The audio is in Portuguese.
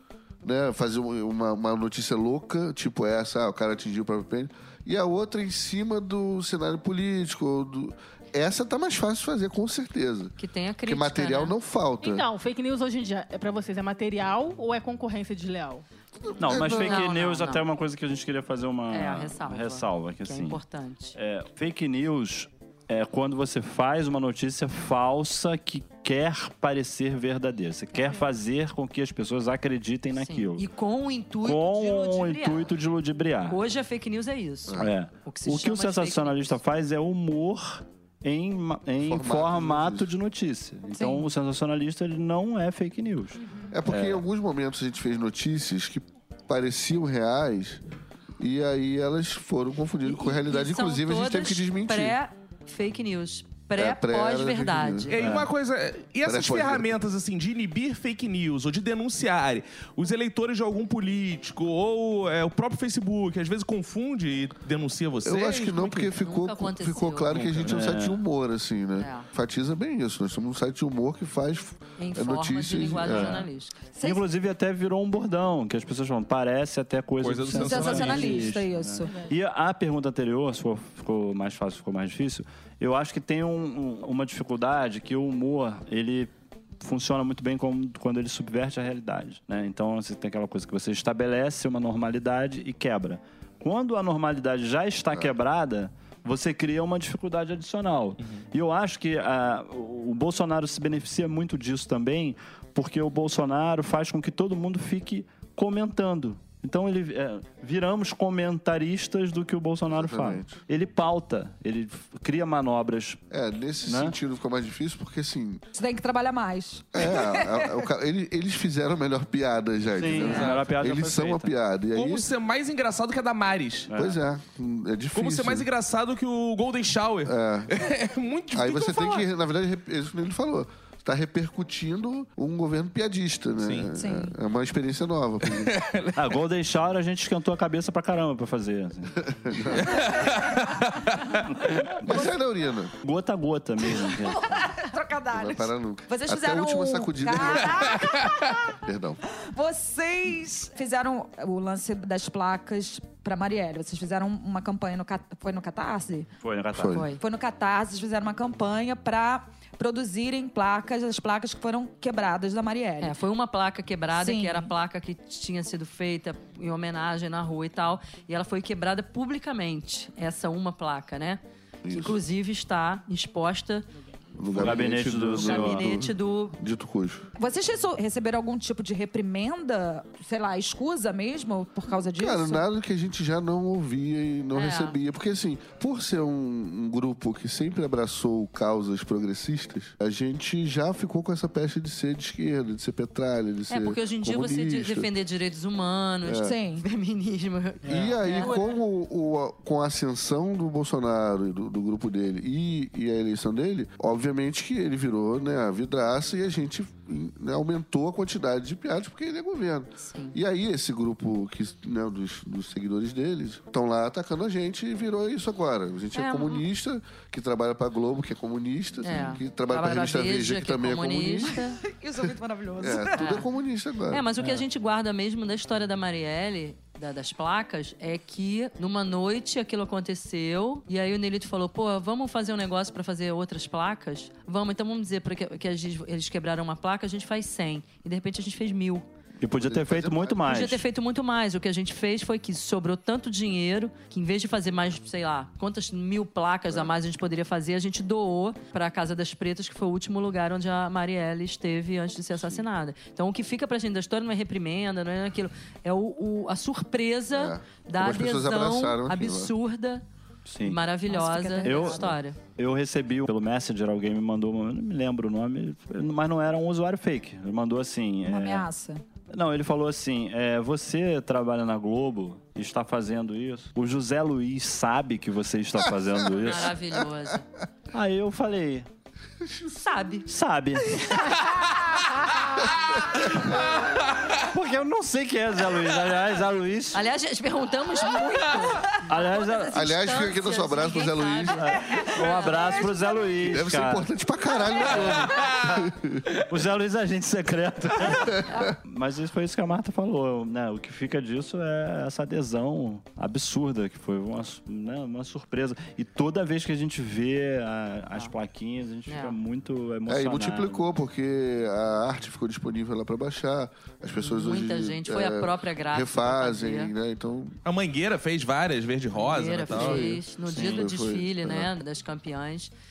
né? Fazer um- uma, uma notícia louca, tipo essa, ah, o cara atingiu o próprio pênis. E a outra em cima do cenário político. ou do- Essa tá mais fácil de fazer, com certeza. Que tem a Porque crítica. material né? não falta. Então, fake news hoje em dia, é pra vocês, é material ou é concorrência desleal? Não, mas fake Não, não, news não. até é uma coisa que a gente queria fazer uma É, a ressalva. ressalva, que, Que é assim. importante. é, fake news é quando você faz uma notícia falsa que quer parecer verdadeira. Você quer fazer com que as pessoas acreditem Uhum. Sim. naquilo. E com o intuito de com o ludibriar. intuito de ludibriar. Hoje a fake news é isso. Ah, É. O O que se que, chama o de fake sensacionalista faz é humor em, ma- em Formato formato, de de notícia. Então, o sensacionalista ele não é fake news. É porque em alguns momentos a gente fez notícias que pareciam reais e aí elas foram confundidas com a realidade. E são Inclusive, a gente teve que todas desmentir. Pré-fake news. Pré-pós-verdade. É, É, pré- era fake E aí, É. uma coisa, e essas Telefone. ferramentas assim de inibir fake news ou de denunciar os eleitores de algum político ou é, o próprio Facebook, às vezes confunde e denuncia é você. Eu acho que não, porque ficou, aconteceu. ficou claro que a gente é um site de humor, assim, né? É. Fatiza bem isso. Nós somos um site de humor que faz Em é, forma notícias. de linguagem é. jornalística. Vocês- Inclusive, até virou um bordão, que as pessoas falam, parece até coisa, Coisa do do Sensacionalista, isso. né? E a pergunta anterior, se for- ficou mais fácil, ficou mais difícil, eu acho que tem um- um- uma dificuldade que o humor, ele funciona muito bem como- quando ele subverte a realidade, né? Então, você tem aquela coisa que você estabelece uma normalidade e quebra. Quando a normalidade já está quebrada, você cria uma dificuldade adicional. E eu acho que ah, o o Bolsonaro se beneficia muito disso também, porque o Bolsonaro faz com que todo mundo fique comentando. Então ele é, viramos comentaristas do que o Bolsonaro Exatamente. fala. Ele pauta, ele f- cria manobras. É, nesse Né? sentido fica mais difícil, porque assim. Você tem que trabalhar mais. É, é, é, o ca- ele- eles fizeram a melhor piada já. entendeu? a melhor piada já eles foi são a feita. piada. E aí, Como ser mais engraçado que a Damares. Pois é, é difícil. Como ser mais engraçado que o Golden Shower. É, muito difícil. Aí você tem falar. que, na verdade, rep- é isso que ele falou. Está repercutindo um governo piadista, né? Sim. É- Sim. É uma experiência nova. pra mim. A Ah, Golden Shower a gente esquentou a cabeça pra caramba pra fazer. assim. Mas é da urina. Gota a gota mesmo. Não vai Trocadalhos. parar nunca. Vocês Até fizeram a última um- sacudida. Caraca! Perdão. Vocês fizeram o lance das placas pra Marielle. Vocês fizeram uma campanha no Cat- foi no Catarse? Foi, né, Catar? Foi. Foi. Foi no Catarse, vocês fizeram uma campanha pra produzirem placas, as placas que foram quebradas da Marielle. É, foi uma placa quebrada, Sim. que era a placa que tinha sido feita em homenagem na rua e tal. E ela foi quebrada publicamente, essa uma placa, né? Que inclusive está exposta No gabinete do no Senhor. gabinete do. Dito cujo. Vocês reso- receberam algum tipo de reprimenda, sei lá, escusa mesmo por causa disso? Cara, é. nada que a gente já não ouvia e não É. recebia. Porque, assim, por ser um, um grupo que sempre abraçou causas progressistas, a gente já ficou com essa peste de ser de esquerda, de ser petralha, de ser. É, porque hoje em dia você de- comunista. É. defender direitos humanos, Sim. feminismo. E É. aí, com, o- o- a- com a ascensão do Bolsonaro e do, do grupo dele e, e a eleição dele, obviamente que ele virou né, a vidraça e a gente né, aumentou a quantidade de piadas porque ele é governo. E aí esse grupo que, né, dos, dos seguidores deles estão lá atacando a gente e virou isso agora. A gente é, É, um- comunista, que trabalha pra Globo, que é comunista, que trabalha pra na revista Veja, que, também é comunista. Isso é muito maravilhoso. É, tudo é comunista agora. É, mas o que a gente guarda mesmo da história da Marielle, da- das placas, é que numa noite aquilo aconteceu e aí o Nelito falou: pô, vamos fazer um negócio pra fazer outras placas? Vamos, então vamos dizer pra que, que a gente- eles quebraram uma placa, a gente faz 100. E de repente a gente fez mil. E podia ter feito muito mais. Podia ter feito muito mais. O que a gente fez foi que sobrou tanto dinheiro que, em vez de fazer mais, sei lá, quantas mil placas a mais a gente poderia fazer, a gente doou para a Casa das Pretas, que foi o último lugar onde a Marielle esteve antes de ser assassinada. Então, o que fica pra gente da história não é reprimenda, não é aquilo. É o, o- a surpresa É. da Como as pessoas abraçaram né? adesão aquilo, absurda Sim. e maravilhosa Nossa, dessa fica Eu- história. Eu recebi pelo Messenger, alguém me mandou, eu não me lembro o nome, mas não era um usuário fake. Ele mandou assim. Uma é, ameaça. Não, ele falou assim: é, você trabalha na Globo e está fazendo isso. O José Luiz sabe que você está fazendo isso. Maravilhosa. Aí eu falei, Sabe. sabe. Porque eu não sei quem é Zé Luiz. Aliás, Zé Luiz. Aliás, gente, perguntamos muito. Aliás, Zé- Aliás, fica aqui nosso abraço pro Zé Luiz. um abraço pro Zé Luiz. Deve ser cara. importante pra caralho né? na Globo. O Zé Luiz é agente secreto. Mas isso foi isso que a Marta falou, né? O que fica disso é essa adesão absurda, que foi uma, su- né, uma surpresa. E toda vez que a gente vê a- as plaquinhas, a gente É. fica muito emocionado. É, e multiplicou, porque a arte ficou disponível lá pra baixar. As pessoas Muita hoje... é, gente, foi a própria gráfica pra Refazem, fazer. né? Então, A Mangueira fez várias, verde-rosa Primeira e tal. fez, no dia Sim, do foi, foi. desfile, né? Das campeãs.